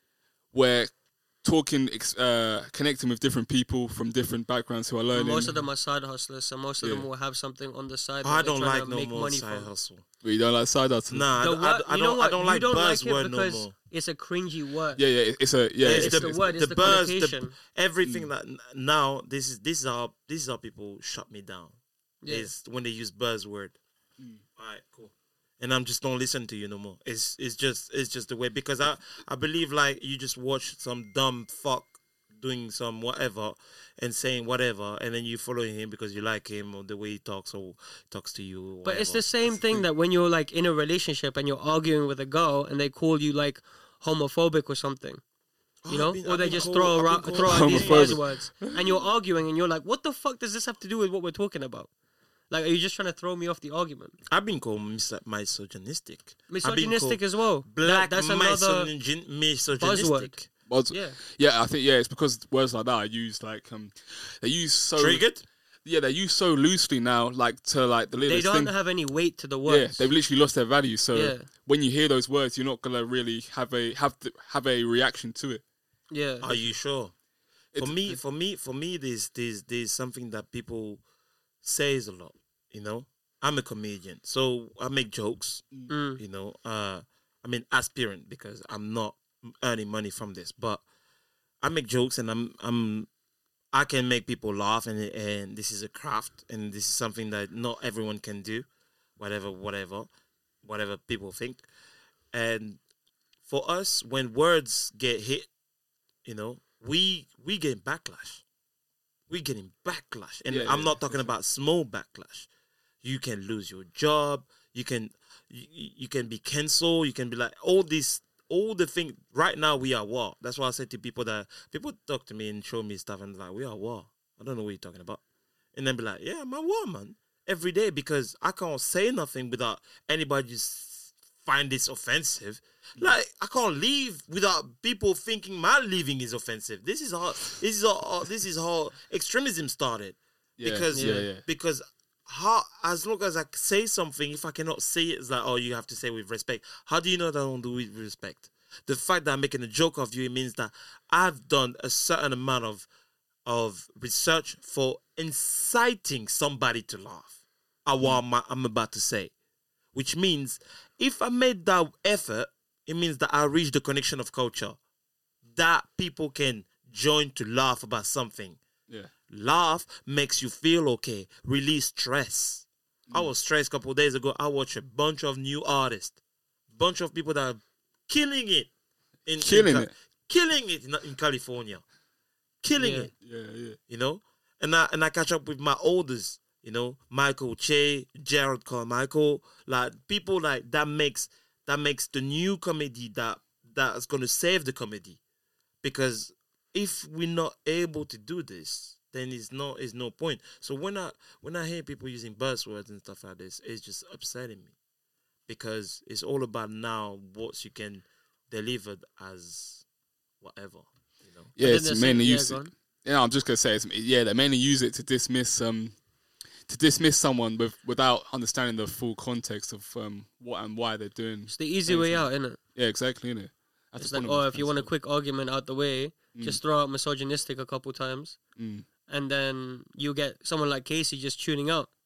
we're talking ex- uh connecting with different people from different backgrounds who are learning. Most of them are side hustlers, so most of them Yeah. will have something on the side. that I they're don't trying like to no make more money side from. hustle. We don't like side hustle. Nah, I The don't- word, I, don't- I you know don't. what? I don't you like don't buzz like it word no because more. it's a cringy word. Yeah, yeah. it- It's a yeah. It's the word, it's the buzz, connotation. everything that n- now this is this is how this is how people shut me down. Yeah. Is when they use buzzword. All right, cool. And I'm just don't listen to you no more. It's it's just it's just the way because I I believe like you just watch some dumb fuck doing some whatever and saying whatever and then you follow him because you like him or the way he talks or talks to you. Or But it's whatever. the same thing that when you're like in a relationship and you're arguing with a girl and they call you like homophobic or something. You Oh, know, I've been- or I've they been just called- throw I've around, been throw called- out these Homophobic. buzzwords, and you're arguing, and you're like, "What the fuck does this have to do with what we're talking about? Like, are you just trying to throw me off the argument? I've been called mis- misogynistic. I've been Misogynistic called as well. That- Black that's another. misogyn- misogynistic. Words- Yeah. yeah, I think yeah, it's because words like that are used like um, they use so Triggered? Yeah, they're used so loosely now, like to like the They littlest don't thing. have any weight to the words. Yeah, they've literally lost their value. So Yeah. when you hear those words, you're not gonna really have a have to, have a reaction to it. yeah. Are you sure? For It's- me, for me, for me, there's there's there's something that people says a lot. You know, I'm a comedian, so I make jokes. Mm. You know, uh, I mean, aspirant because I'm not earning money from this, but I make jokes and I'm I'm I can make people laugh and and this is a craft and this is something that not everyone can do, whatever whatever, whatever people think, and for us when words get hit you know we we getting backlash we getting backlash and Yeah, i'm yeah, not talking about small backlash you can lose your job you can you, you can be cancelled you can be like all these all the thing right now we are war that's why i said to people that people talk to me and show me stuff and like we are war i don't know what you're talking about and then be like yeah i'm at war man every day because i can't say nothing without anybody just find this offensive like i can't leave without people thinking my leaving is offensive this is how this is how this is how extremism started Yeah, because yeah, yeah. because how as long as I say something, if I cannot say it, it's like oh you have to say with respect. How do you know that I don't do it with respect? The fact that I'm making a joke of you it means that I've done a certain amount of of research for inciting somebody to laugh at what I'm, I'm about to say, which means if I made that effort, it means that I reached the connection of culture that people can join to laugh about something. Yeah, Laugh makes you feel okay. Release stress. Hmm. I was stressed a couple days ago. I watched a bunch of new artists, bunch of people that are killing it, in, in Killing Ca- it. killing it in, in California, killing Yeah. it. yeah, yeah. You know, and I and I catch up with my olders. You know, Michael Che, Jared Carmichael, like people like that makes that makes the new comedy that that's gonna save the comedy because if we're not able to do this then it's not it's no point so when i when i hear people using buzzwords and stuff like this it's just upsetting me because it's all about now what you can deliver as whatever you know yeah then it's there's some- mainly yeah, used. go Yeah, on. I'm just gonna say it's yeah they mainly use it to dismiss um to dismiss someone with without understanding the full context of um what and why they're doing. It's the easy way out, isn't it? Yeah, exactly. Innit? That's It's the like, problem oh, with if you want a transphobia. quick argument out the way, Mm. just throw out misogynistic a couple times, Mm. and then you get someone like Casey just tuning out.